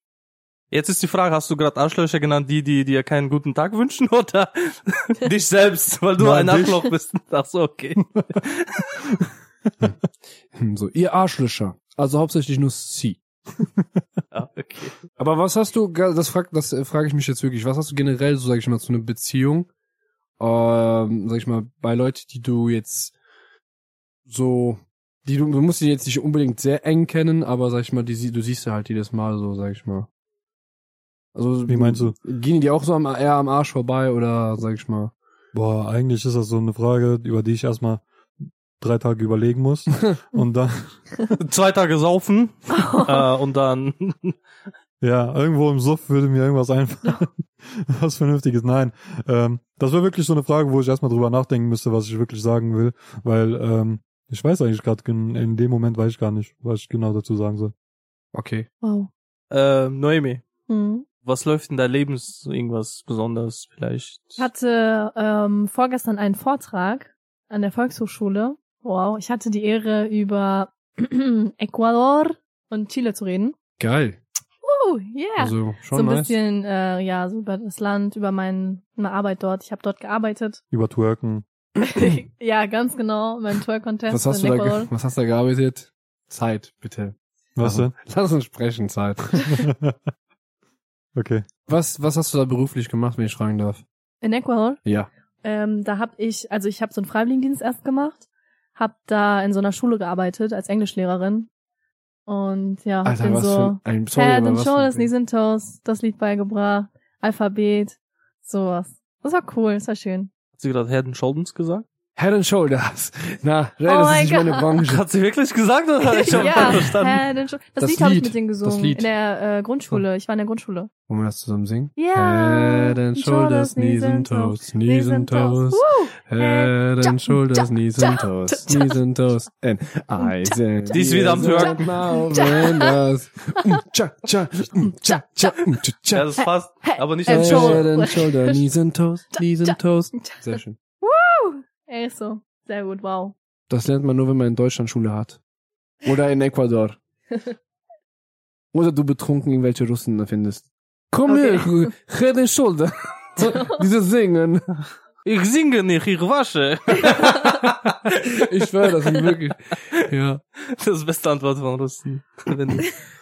Jetzt ist die Frage, hast du gerade Arschlöcher genannt, die, die dir keinen guten Tag wünschen oder dich selbst, weil du Nein, ein dich. Arschloch bist? Ach so, okay. Hm, So, ihr Arschlöcher. Also hauptsächlich nur sie. Ah, okay. Aber was hast du, ge- das frag, das äh, frage ich mich jetzt wirklich, was hast du generell, so sag ich mal, zu einer Beziehung, ähm, sag ich mal, bei Leuten, die du jetzt so, die du, du musst die jetzt nicht unbedingt sehr eng kennen, aber sag ich mal, die, sie- du siehst sie halt jedes Mal so, sag ich mal. Also, Wie meinst du? Gehen die auch so am, eher am Arsch vorbei oder, sag ich mal, Boah, eigentlich ist das so eine Frage, über die ich erstmal drei Tage überlegen muss. und dann, Zwei Tage saufen äh, und dann ja, irgendwo im Suff würde mir irgendwas einfallen. was Vernünftiges. Nein. Ähm, das wäre wirklich so eine Frage, wo ich erstmal drüber nachdenken müsste, was ich wirklich sagen will. Weil, ähm, ich weiß eigentlich gerade, gen- in dem Moment weiß ich gar nicht, was ich genau dazu sagen soll. okay. wow. äh, Noemi. Hm. Was läuft in deinem Leben? Ist Irgendwas Besonderes vielleicht? Ich hatte ähm, vorgestern einen Vortrag an der Volkshochschule. Wow, ich hatte die Ehre, über Ecuador und Chile zu reden. Geil. Oh, yeah. Also, schon so ein nice. bisschen, äh, ja, so über das Land, über mein, meine Arbeit dort. Ich habe dort gearbeitet. Über Twerken. ja, ganz genau, mein Tour-Contest was hast du in da, Ecuador. ge- was hast du da gearbeitet? Zeit, bitte. Was Also, Lass uns sprechen, Zeit. denn? okay. Was, was hast du da beruflich gemacht, wenn ich fragen darf? In Ecuador Ja. Ähm, da habe ich, also ich habe so einen Freiwilligendienst erst gemacht, habe da in so einer Schule gearbeitet als Englischlehrerin und ja, hab Alter, den was so für ein, ein sorry, Head aber and was für Shoulders, ein, Knees and Toes, das Lied beigebracht, Alphabet, sowas. Das war cool, das war schön. Hat sie gerade Head and Shoulders gesagt? Head and Shoulders. Na, Ray, Oh das ist mein nicht meine Gott. Branche. Hat sie wirklich gesagt oder? Ich hab ja, nicht verstanden. Head and Shoulders. Das, Das Lied habe ich Lied, mit denen das gesungen Lied. in der äh, Grundschule. Ich war in der Grundschule. Wollen wir das zusammen singen? Ja. Head and Shoulders, Knees and Toes, Knees and Toes. Woo. Head and Shoulders, Ja, Knees and ja, Toes, ja, Knees and Toes. And I said, Die ist wieder am Twerken. das. Mm, Cha, cha, mm, cha, cha, mm, cha, Ja, cha. das ist fast, aber nicht and so schlimm. Head and Shoulders. Shoulders, Knees and Toes, Knees Ja, and Toes. ja. Sehr schön. Ey, so. Sehr gut, wow. Das lernt man nur, wenn man in Deutschland Schule hat. Oder in Ecuador. Oder du betrunken irgendwelche Russen da findest. Komm Okay. her, red den Schulter. Dieses Singen. Ich singe nicht, ich wasche. Ich schwöre, das sind wirklich. Ja. Das ist die beste Antwort von Russen. Wenn die-